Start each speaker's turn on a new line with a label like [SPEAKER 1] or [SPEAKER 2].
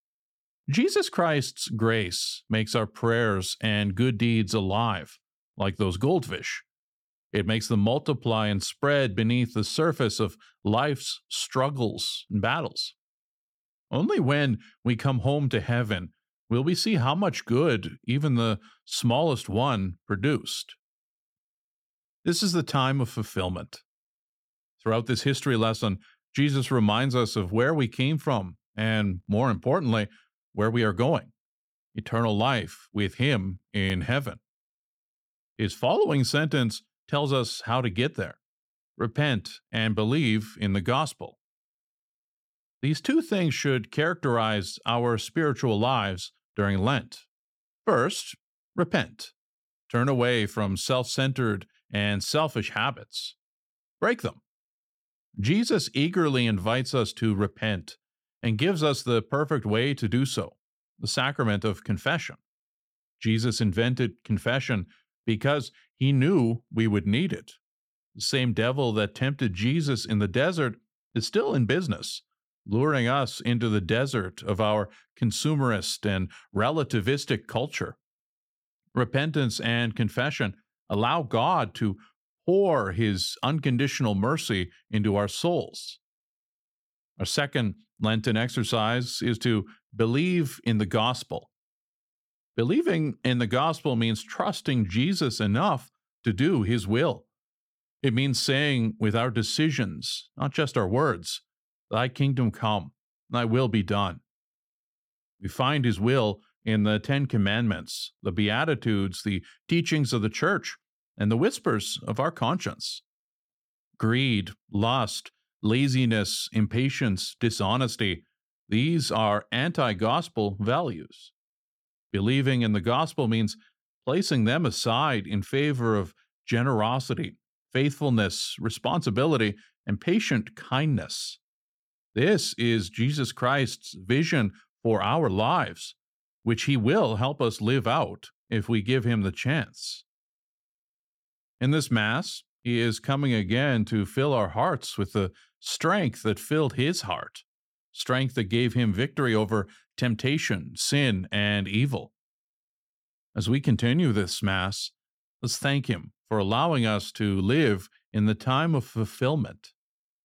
[SPEAKER 1] Jesus Christ's grace makes our prayers and good deeds alive, like those goldfish. It makes them multiply and spread beneath the surface of life's struggles and battles. Only when we come home to heaven will we see how much good even the smallest one produced. This is the time of fulfillment. Throughout this history lesson, Jesus reminds us of where we came from and, more importantly, where we are going eternal life with Him in heaven. His following sentence tells us how to get there repent and believe in the gospel. These two things should characterize our spiritual lives during Lent. First, repent. Turn away from self centered and selfish habits. Break them. Jesus eagerly invites us to repent and gives us the perfect way to do so the sacrament of confession. Jesus invented confession because he knew we would need it. The same devil that tempted Jesus in the desert is still in business, luring us into the desert of our consumerist and relativistic culture. Repentance and confession allow God to pour his unconditional mercy into our souls. Our second Lenten exercise is to believe in the gospel. Believing in the gospel means trusting Jesus enough to do his will. It means saying with our decisions, not just our words, Thy kingdom come, Thy will be done. We find His will in the Ten Commandments, the Beatitudes, the teachings of the church, and the whispers of our conscience. Greed, lust, laziness, impatience, dishonesty, these are anti gospel values. Believing in the gospel means placing them aside in favor of generosity, faithfulness, responsibility, and patient kindness. This is Jesus Christ's vision for our lives, which he will help us live out if we give him the chance. In this Mass, he is coming again to fill our hearts with the strength that filled his heart, strength that gave him victory over temptation, sin, and evil. As we continue this Mass, let's thank him for allowing us to live in the time of fulfillment,